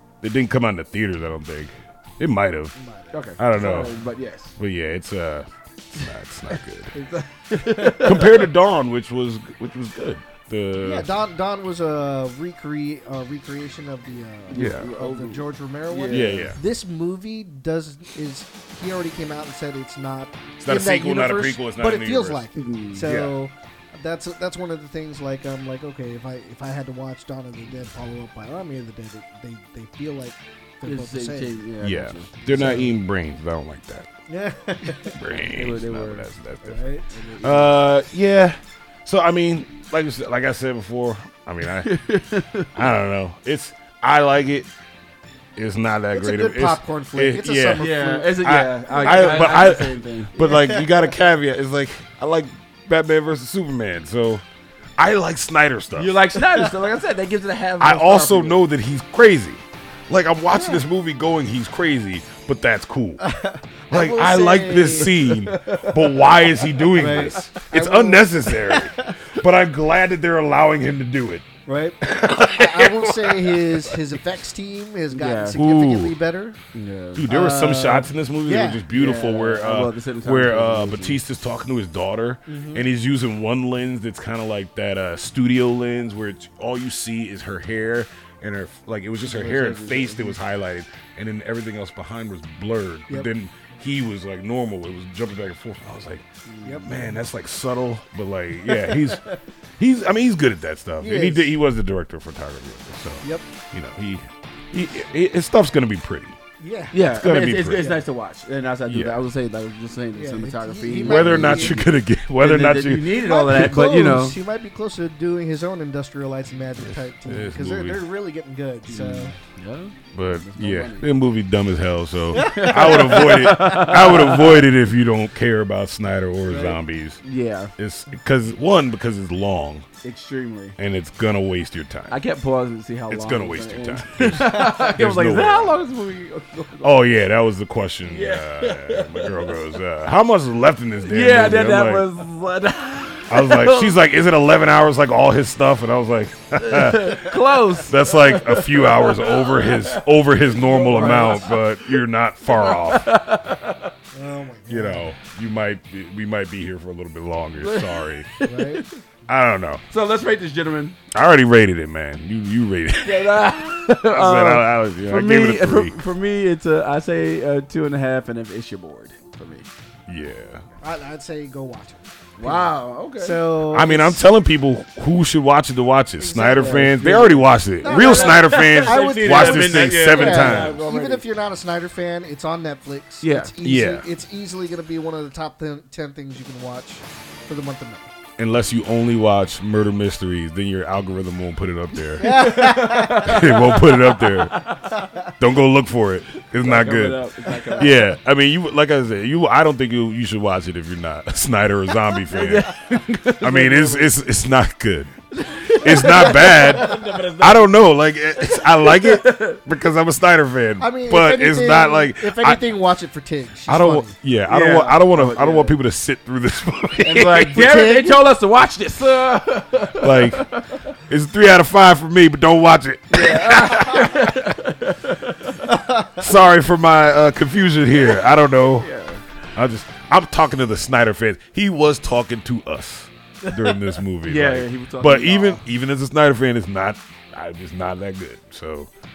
it didn't come out in the theaters. I don't think it might have. Okay, I don't know. Sorry, but yes, But yeah, it's uh, it's not, it's not good compared to Dawn, which was which was good. The Yeah, Don Don was a recre- uh, recreation of the uh, Yeah. of the George Romero one. Yeah, yeah. This movie does is he already came out and said it's not. It's not a sequel, not a prequel, it's not but in it the feels universe. like it. So. That's that's one of the things. Like I'm like okay, if I if I had to watch Dawn of the Dead follow up by Army of the Dead, it, they they feel like they're both It's the the same. same- I yeah, got you. they're not eating brains. I don't like that. Yeah, Brains. they No, were- that's, that's different. right. Uh, yeah. So I mean, like I said, like I said before, I mean, I, I don't know. It's I like it. It's not that It's a great. good of, it's- popcorn flick. It's a summer- Yeah, it's a, I- yeah. I, I- I- but I I- did the same thing. But like, you got a caveat. It's like I like Batman versus Superman, so I like Snyder stuff. You like Snyder, so like I said, that gives it a half. I a star also for me. know that he's crazy. Like I'm watching this movie, going, he's crazy, but that's cool. Like will I, like this say- scene, but why is he doing Right. this? It's unnecessary, but I'm glad that they're allowing him to do it. Right. I, I will say his his effects team has gotten Yeah. significantly Ooh. better. Yeah. Dude, there were some shots in this movie that yeah. were just beautiful, Yeah, where I uh, love the cinematography where uh, of the movie. Batista's talking to his daughter, Mm-hmm. and he's using one lens that's kind of like that uh, studio lens, where it's, all you see is her hair and her like it was just her hair and face that was highlighted, and then everything else behind was blurred. But Yep. then he was like normal; it was jumping back and forth. I was like, man, that's like subtle, but like yeah, he's he's I mean he's good at that stuff. He and he is. did, he was the director of photography, so Yep. you know he, he, he his stuff's gonna be pretty. Yeah. Yeah, it's, I mean, be it's, it's, pretty. it's nice to watch. And that's I do Yeah. that. I was saying, like, I was just saying, the Yeah, cinematography. he- he might Whether or be- not you're gonna get, whether or and then not that you you, needed Might all of be that, but you know, close. he might be close to doing his own industrial lights and magic type team this because they're, movie. they're really getting good. So Mm. yeah. but There's no yeah, money. the movie dumb as hell. So I would avoid it. I would avoid it if you don't care about Snyder or zombies. yeah, It's because one because it's long extremely. and it's gonna waste your time. I kept pausing to see how it's long gonna it was waste your end. time. There's- I was there's like, no is way. that how long is this movie? Oh yeah, that was the question. Uh, my girl goes, uh, "How much is left in this?" Damn yeah, movie? that, I'm that like- was I was like, "She's like, is it eleven hours? Like all his stuff?" And I was like, close. "That's like a few hours over his over his normal amount, but you're not far off. oh my You know, you might be, we might be here for a little bit longer. Sorry, god, right? I don't know. So let's rate this gentleman. I already rated it, man. You you rated it. I, said, I, I was- yeah, I for gave me, it a three. For, for me, it's a I say a two and a half, and if it's your board for me. yeah." I, I'd say go watch it. Wow. Okay. So I mean, I'm it's- telling people who should watch it to watch it. Snyder Exactly. fans, they already watched it. No, Real no, no. Snyder fans I would- They've watch seen it this at thing midnight, yeah. seven Yeah. times. even if you're not a Snyder fan, it's on Netflix. Yeah. it's easy, Yeah. It's easily going to be one of the top ten, 10 things you can watch for the month of May. Unless you only watch murder mysteries, then your algorithm won't put it up there. it won't put it up there. Don't go look for it. It's not Cover it good. up. It's not covered up. Yeah, I mean, you like I said, you. I don't think you you should watch it if you're not a Snyder or zombie fan. I mean, it's it's it's not good. It's not bad. I don't know. Like it's, I like it because I'm a Snyder fan. I mean, but if anything, it's not like if I- anything, watch it for Tig. She's I don't. funny. Yeah, I don't Yeah. want. I don't want to. I don't yeah. want people to sit through this movie. And be like, damn it, they told us to watch this. Uh, like, it's a three out of five for me, but don't watch it. Sorry for my uh, confusion here. I don't know. I just. I'm talking to the Snyder fans. He was talking to us during this movie. Yeah, like, yeah, he was talking But to even y'all. even as a Snyder fan, it's not. I just not that good. So.